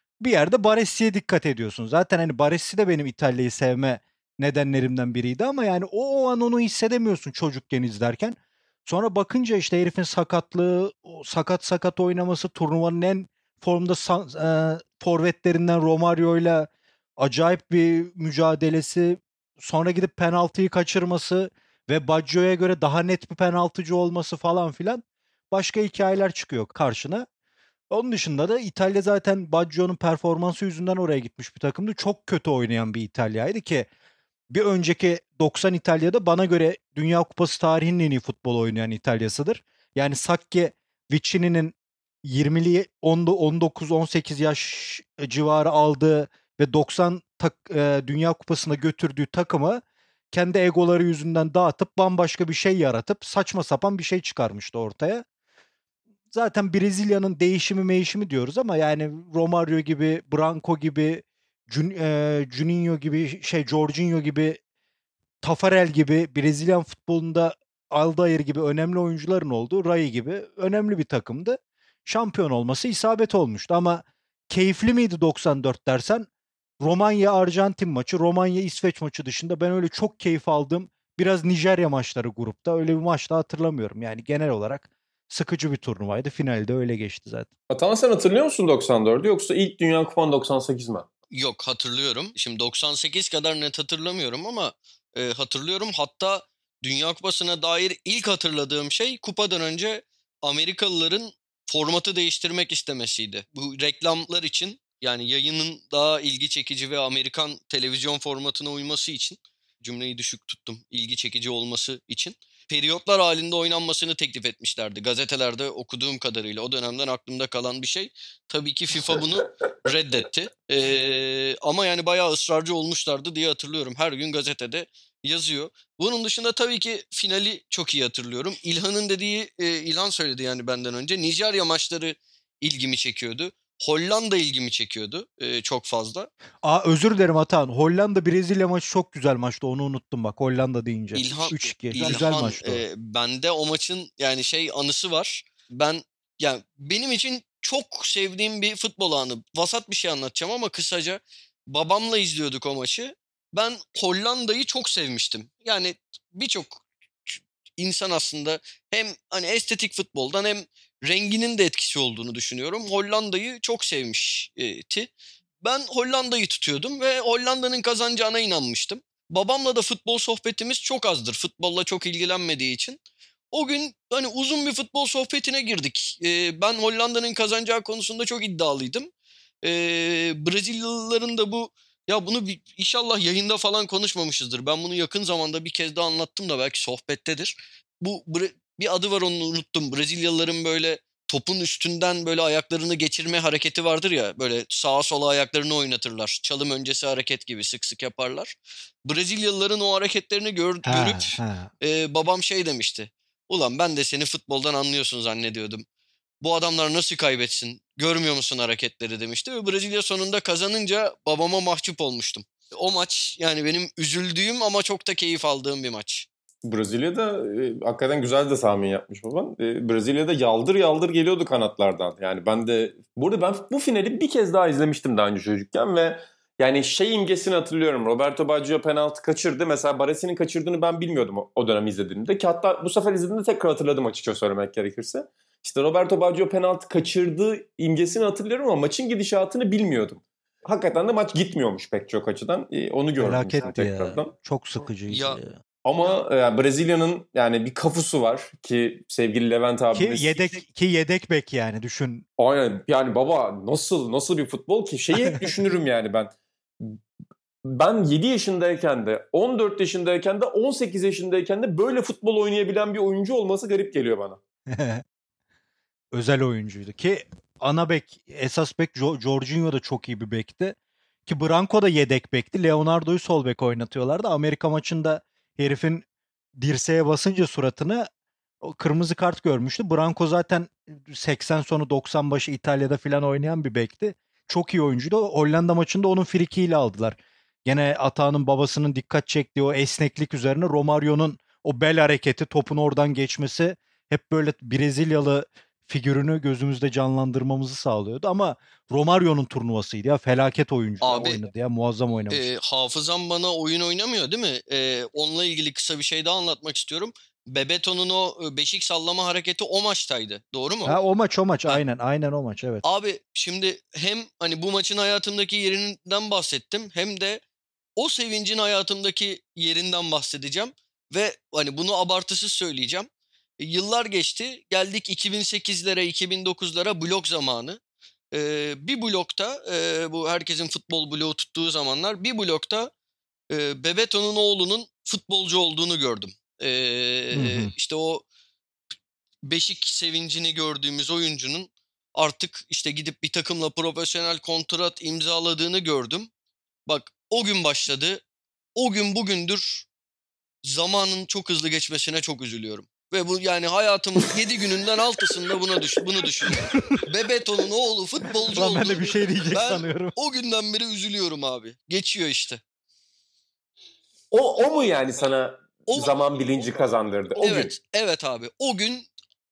bir yerde Baresi'ye dikkat ediyorsun. Zaten hani Baresi de benim İtalya'yı sevme nedenlerimden biriydi ama yani o, o an onu hissedemiyorsun çocukken izlerken. Sonra bakınca işte herifin sakatlığı, sakat sakat oynaması, turnuvanın en formda e, forvetlerinden Romario'yla acayip bir mücadelesi, sonra gidip penaltıyı kaçırması ve Baggio'ya göre daha net bir penaltıcı olması falan filan başka hikayeler çıkıyor karşına. Onun dışında da İtalya zaten Baggio'nun performansı yüzünden oraya gitmiş bir takımdı. Çok kötü oynayan bir İtalya'ydı ki bir önceki 90 İtalya'da bana göre Dünya Kupası tarihinin en iyi futbol oynayan İtalya'sıdır. Yani Sacchi Vicini'nin 20'li 19-18 yaş civarı aldığı ve 90 tak, e, Dünya Kupası'na götürdüğü takımı kendi egoları yüzünden dağıtıp bambaşka bir şey yaratıp saçma sapan bir şey çıkarmıştı ortaya. Zaten Brezilya'nın değişimi meyişimi diyoruz ama yani Romario gibi, Branco gibi, Jun, e, Juninho gibi, şey Jorginho gibi, Tafarel gibi Brezilyan futbolunda Aldair gibi önemli oyuncuların olduğu Rai gibi önemli bir takımdı. şampiyon olması isabet olmuştu ama keyifli miydi 94 dersen Romanya Arjantin maçı, Romanya İsveç maçı dışında ben öyle çok keyif aldım. Biraz Nijerya maçları grupta öyle bir maçta hatırlamıyorum. Yani genel olarak sıkıcı bir turnuvaydı. Finalde öyle geçti zaten. Atan sen hatırlıyor musun 94'ü yoksa ilk Dünya Kupan 98 mi? Yok hatırlıyorum. Şimdi 98 kadar net hatırlamıyorum ama e, hatırlıyorum. Hatta Dünya Kupası'na dair ilk hatırladığım şey kupadan önce Amerikalıların formatı değiştirmek istemesiydi. Bu reklamlar için yani yayının daha ilgi çekici ve Amerikan televizyon formatına uyması için cümleyi düşük tuttum. ilgi çekici olması için periyotlar halinde oynanmasını teklif etmişlerdi. Gazetelerde okuduğum kadarıyla o dönemden aklımda kalan bir şey. Tabii ki FIFA bunu reddetti. Ee, ama yani bayağı ısrarcı olmuşlardı diye hatırlıyorum. Her gün gazetede yazıyor. Bunun dışında tabii ki finali çok iyi hatırlıyorum. İlhan'ın dediği, e, İlhan söyledi yani benden önce. Nijerya maçları ilgimi çekiyordu. Hollanda ilgimi çekiyordu e, çok fazla. Aa özür dilerim Atan. Hollanda Brezilya maçı çok güzel maçtı. Onu unuttum bak Hollanda deyince. İlhan, 3-2. İlhan, güzel maçtı. E, bende o maçın yani şey anısı var. Ben yani benim için çok sevdiğim bir futbol anı. Vasat bir şey anlatacağım ama kısaca babamla izliyorduk o maçı. Ben Hollanda'yı çok sevmiştim. Yani birçok insan aslında hem hani estetik futboldan hem renginin de etkisi olduğunu düşünüyorum. Hollanda'yı çok sevmişti. Ben Hollanda'yı tutuyordum ve Hollanda'nın kazanacağına inanmıştım. Babamla da futbol sohbetimiz çok azdır. Futbolla çok ilgilenmediği için. O gün hani uzun bir futbol sohbetine girdik. Ee, ben Hollanda'nın kazanacağı konusunda çok iddialıydım. Ee, Brezilyalıların da bu ya bunu bir, inşallah yayında falan konuşmamışızdır. Ben bunu yakın zamanda bir kez daha anlattım da belki sohbettedir. Bu bir adı var onu unuttum. Brezilyalıların böyle topun üstünden böyle ayaklarını geçirme hareketi vardır ya. Böyle sağa sola ayaklarını oynatırlar. Çalım öncesi hareket gibi sık sık yaparlar. Brezilyalıların o hareketlerini gör, ha, görüp ha. E, babam şey demişti. Ulan ben de seni futboldan anlıyorsun zannediyordum. Bu adamlar nasıl kaybetsin? Görmüyor musun hareketleri demişti. Ve Brezilya sonunda kazanınca babama mahcup olmuştum. O maç yani benim üzüldüğüm ama çok da keyif aldığım bir maç. Brezilya'da e, hakikaten güzel de tahmin yapmış baban. E, Brezilya'da yaldır yaldır geliyordu kanatlardan. Yani ben de burada ben bu finali bir kez daha izlemiştim daha önce çocukken ve yani şey imgesini hatırlıyorum. Roberto Baggio penaltı kaçırdı. Mesela Baresi'nin kaçırdığını ben bilmiyordum o, o dönem izlediğimde. Ki hatta bu sefer izlediğimde tekrar hatırladım açıkça söylemek gerekirse. İşte Roberto Baggio penaltı kaçırdığı imgesini hatırlıyorum ama maçın gidişatını bilmiyordum. Hakikaten de maç gitmiyormuş pek çok açıdan. Ee, onu gördüm Felaketti tekrardan. Ya. Çok sıkıcıydı. Ya, ama yani Brezilya'nın yani bir kafusu var ki sevgili Levent abimiz. Ki yedek ki yedek bek yani düşün. Aynen yani baba nasıl nasıl bir futbol ki şeyi düşünürüm yani ben. Ben 7 yaşındayken de 14 yaşındayken de 18 yaşındayken de böyle futbol oynayabilen bir oyuncu olması garip geliyor bana. Özel oyuncuydu ki ana bek esas bek Jorginho da çok iyi bir bekti. Ki Branco da yedek bekti. Leonardo'yu sol bek oynatıyorlardı. Amerika maçında herifin dirseğe basınca suratını o kırmızı kart görmüştü. Branco zaten 80 sonu 90 başı İtalya'da falan oynayan bir bekti. Çok iyi oyuncuydu. Hollanda maçında onun frikiyle aldılar. Gene Ata'nın babasının dikkat çektiği o esneklik üzerine Romario'nun o bel hareketi, topun oradan geçmesi hep böyle Brezilyalı figürünü gözümüzde canlandırmamızı sağlıyordu ama Romario'nun turnuvasıydı ya felaket oyuncu Abi, oynadı ya muazzam oynamış. E, hafızam bana oyun oynamıyor değil mi? E, onunla ilgili kısa bir şey daha anlatmak istiyorum. Bebeto'nun o beşik sallama hareketi o maçtaydı. Doğru mu? Ha o maç o maç ha. aynen aynen o maç evet. Abi şimdi hem hani bu maçın hayatımdaki yerinden bahsettim hem de o sevincin hayatımdaki yerinden bahsedeceğim ve hani bunu abartısız söyleyeceğim. E, yıllar geçti. Geldik 2008'lere, 2009'lara blok zamanı. Ee, bir blokta, e, bu herkesin futbol bloğu tuttuğu zamanlar, bir blokta e, Bebeto'nun oğlunun futbolcu olduğunu gördüm. Ee, hı hı. İşte o beşik sevincini gördüğümüz oyuncunun artık işte gidip bir takımla profesyonel kontrat imzaladığını gördüm. Bak o gün başladı. O gün bugündür zamanın çok hızlı geçmesine çok üzülüyorum. Ve bu yani hayatımın 7 gününden altısında buna düş bunu düşünüyorum. Bebeto'nun oğlu futbolcu oldu. Ben de bir şey diyecek ben sanıyorum. o günden beri üzülüyorum abi. Geçiyor işte. O, o mu yani sana o, zaman bilinci kazandırdı? O evet, gün. evet abi. O gün